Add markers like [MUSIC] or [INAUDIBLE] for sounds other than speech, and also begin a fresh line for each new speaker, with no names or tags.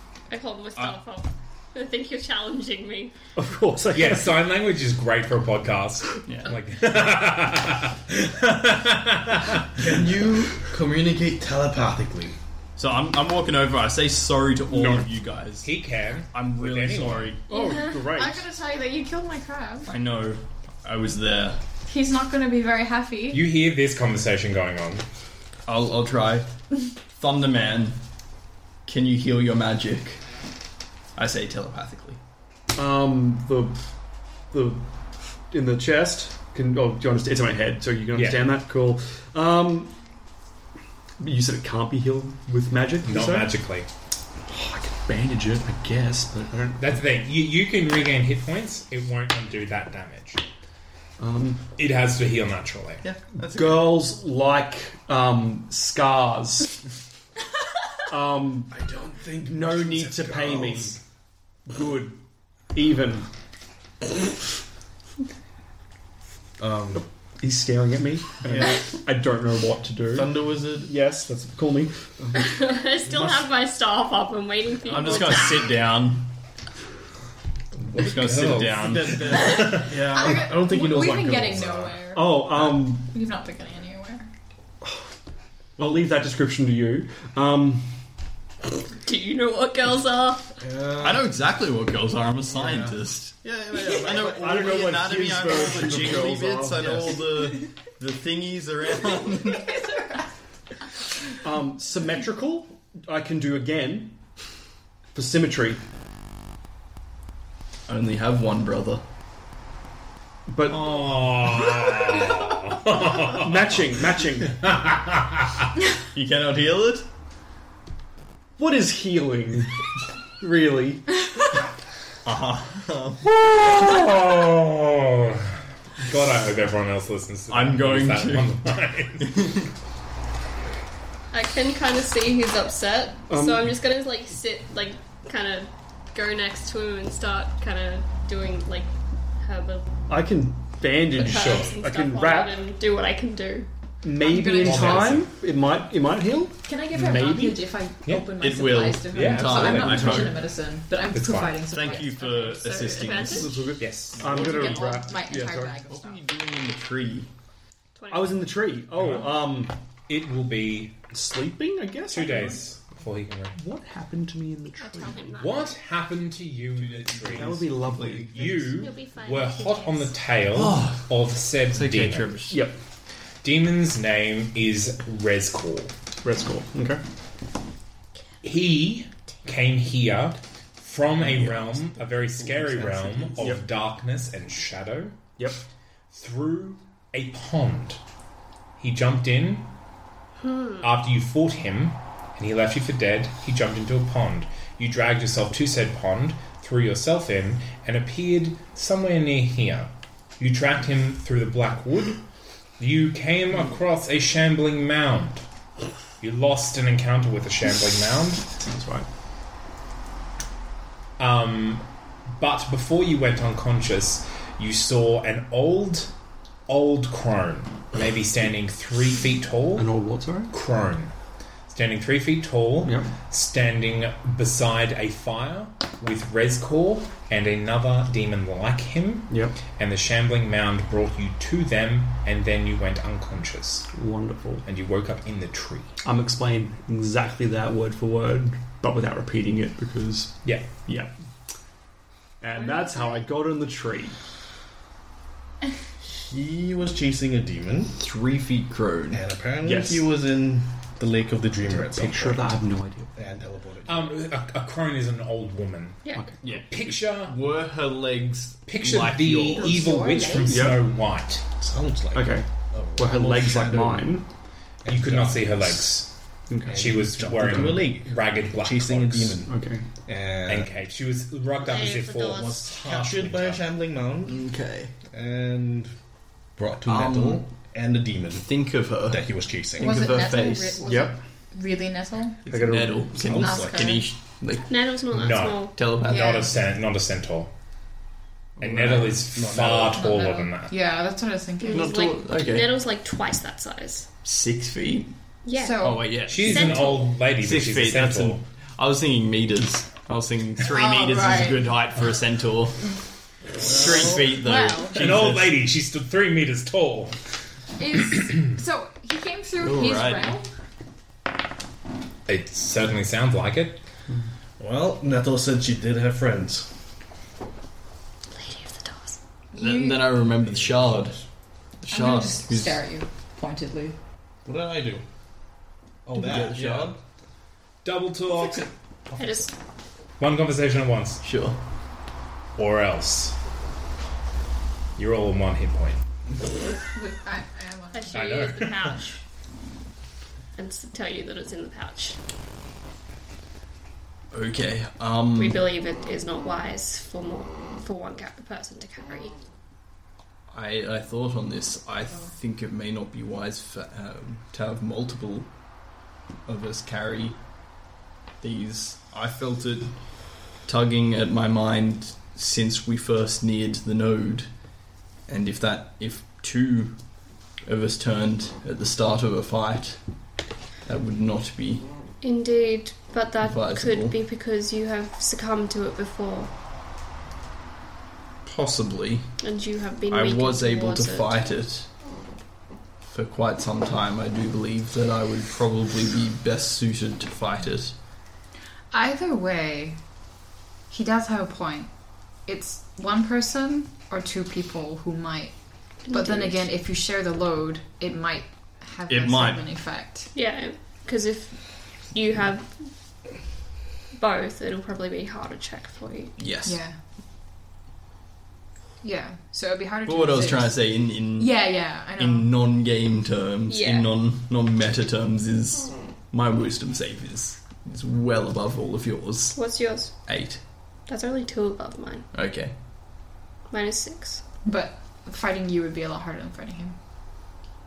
I hold my staff up. I think you're challenging me.
Of course. I
Yeah, sign language is great for a podcast.
Yeah.
Like, [LAUGHS]
Can you communicate telepathically?
So I'm, I'm walking over. I say sorry to all of you guys.
he can.
I'm
with
really
anyone.
sorry.
Oh, great.
I'm gonna tell you that you killed my crab.
I know. I was there.
He's not gonna be very happy.
You hear this conversation going on.
I'll, I'll try. Thunderman, can you heal your magic? I say telepathically.
Um, the the in the chest. Can oh, do you understand? It's in my head, so you can
Yeah.
understand that. Cool. Um, you said it can't be healed with magic. you
Not
said?
magically.
I can bandage it, I guess, but I don't.
That's the thing. You, you can regain hit points. It won't undo that damage.
Um,
It has to heal naturally.
Yeah, that's good.
girls like um, scars. um,
I don't think.
no need to pay me. Good. Even.
Um,
He's staring at me. and I don't know what to do.
Thunder Wizard.
Yes, that's call me.
I still have my staff up. I'm waiting for you.
I'm just gonna sit down. I'm just gonna sit
girl.
down.
I
don't think he knows
We've
what
been getting
girls are.
nowhere.
Oh, um,
We've not been getting anywhere.
I'll leave that description to you. Um,
Do you know what girls are?
I know exactly what girls are. I'm a scientist.
Yeah, yeah, yeah.
[LAUGHS] I know all
don't know
the
what
anatomy.
his
I know all the
version of
jiggly
girls
bits. I
are.
know all the the thingies [LAUGHS] around.
um, symmetrical, I can do again. For symmetry.
I only have one brother.
But
Oh.
[LAUGHS]
Aww.
matching, matching.
You cannot heal it.
What is healing? really?
oh. God, I hope everyone else listens. To
I'm
that.
going
That
[LAUGHS] to.
one line.
I can kind of see who's upset,
Um,
so I'm just gonna like sit, like kind of go next to him and start kind of doing like herbal
I can bandage.
herbs and
I
stuff
can
on
wrap.
it and do what I can do.
Maybe in
I'm
gonna-
time, it might it might heal.
Can I give her
Maybe.
advantage if I
Yeah,
open my
it will.
supplies to her?
Yeah,
so I'm not
absolutely. I
proficient
know.
in medicine, but I'm
It's fine.
providing supplies.
Thank you for assisting us.
advantage?
yes.
I'm
To
gonna
get all
wrap.
my
yeah,
entire
sorry.
bag of
What
stuff.
were you doing in the tree?
I was in the tree. Oh, um,
It will be
sleeping, I guess.
two days before he can. Re-
What happened to me in the tree?
Tell him that.
what happened to you in the trees?
That would be lovely.
You
You'll be fine
were
in two
hot
days.
on the tail
Oh.
of said
Take care,
demon.
Tribbers.
Yep.
Demon's name is Rezkor.
Red score. Okay.
He came here from a realm, a very scary realm of
Yep.
darkness and shadow,
Yep.
through a pond. He jumped in after you fought him, and he left you for dead. He jumped into a pond. You dragged yourself to said pond, threw yourself in, and appeared somewhere near here. You tracked him through the black wood. You came across a shambling mound. You lost an encounter with a shambling mound.
That's right.
Um, but before you went unconscious, you saw an old, old crone, maybe standing three feet tall.
An old Oh, what, sorry?
crone, standing three feet tall,
Yep.
standing beside a fire with Rezkor and another demon like him.
Yep.
And the shambling mound brought you to them, and then you went unconscious,
Wonderful.
and you woke up in the tree.
I'm explaining exactly that word for word, but without repeating it because,
Yeah.
yeah. And that's how I got in the tree.
He was chasing a demon,
Three feet crowed.
and apparently
Yes.
he was in the Lake of the Dreamer at some
Picture of
point.
that, I have no idea.
And teleported.
Um, a, a crone is an old woman.
Yeah.
Yeah.
Picture,
Were her legs
picture
like
the
yours?
evil
Your
witch from
legs?
Yep.
Snow White.
Sounds like
Okay. Well, her legs like mine.
You could not see her legs.
Okay.
She was
Jumped
wearing
into a lake.
ragged black
chasing a
cloaks
demon.
Okay.
and
And
cape. She was rugged up as
There's
if
the
for
doors.
was
captured by a
shadow.
shambling mound
Okay.
and brought to
Um,
Nettle and a demon
Think of her.
that he was chasing.
Think
Was
of
it
her
Nettle?
face.
Re- was
Yep.
it really Nettle?
It's Nettle. Can you,
Sounds like
can
it.
you sh- like
Nettle's not that
No.
small.
telepath?
Yeah.
Not a cent, not a centaur. And Nettle is far
Not
taller
Nettle.
than that.
Yeah, that's what I was thinking.
Not
He's
tall-
like,
okay.
Nettle's like twice that size.
Six feet.
Yeah.
So,
Oh wait, yeah.
She's an
Centaur.
old lady, but
six
she's
feet.
a
That's
centaur.
an. I was thinking meters. I was thinking three
Oh,
meters is
right.
a good height for a centaur. Three feet though.
Wow.
An,
Jesus.
old lady. She stood three meters tall.
is, [COUGHS] so he came through his
Alright.
realm.
It certainly sounds like it.
Well, Nettle said she did have friends.
Lady of the Doors.
You-
Then, then I remember the shard. The
I'm gonna
shard.
just
is-
stare at you pointedly.
What did I do? Oh,
Did you get
that
the
yeah.
shard?
Double talk.
I just
One conversation at once,
Sure.
or else. You're all on one hit point.
With- I, I am
I
a-
show
I know.
you the
[LAUGHS]
pouch and s- tell you that it's in the pouch.
Okay. Um.
We believe it is not wise for more for one ca- person to carry.
I, I thought on this. I think it may not be wise for, um, to have multiple of us carry these. I felt it tugging at my mind since we first neared the node, and if that if two of us turned at the start of a fight, that would not be.
Indeed, but that
Advisable.
could be because you have succumbed to it before,
Possibly,
and you have been.
I
weakened
was able to
towards it.
fight it for quite some time. I do believe that I would probably be best suited to fight it.
Either way, he does have a point. It's one person or two people who might. But then
Indeed.
again, if you share the load, it might have
It
less
might.
of an effect.
Yeah, because if you have both, it'll probably be harder to check for you.
Yes.
Yeah. Yeah. So it'd be harder.
But
to
what I was
resist.
trying to say in in,
Yeah, yeah. I know.
in non game terms,
Yeah.
in non non meta terms, is my wisdom save is is well above all of yours.
What's yours?
Eight.
That's only two above mine.
Okay.
Mine is six.
but fighting you would be a lot harder than fighting him.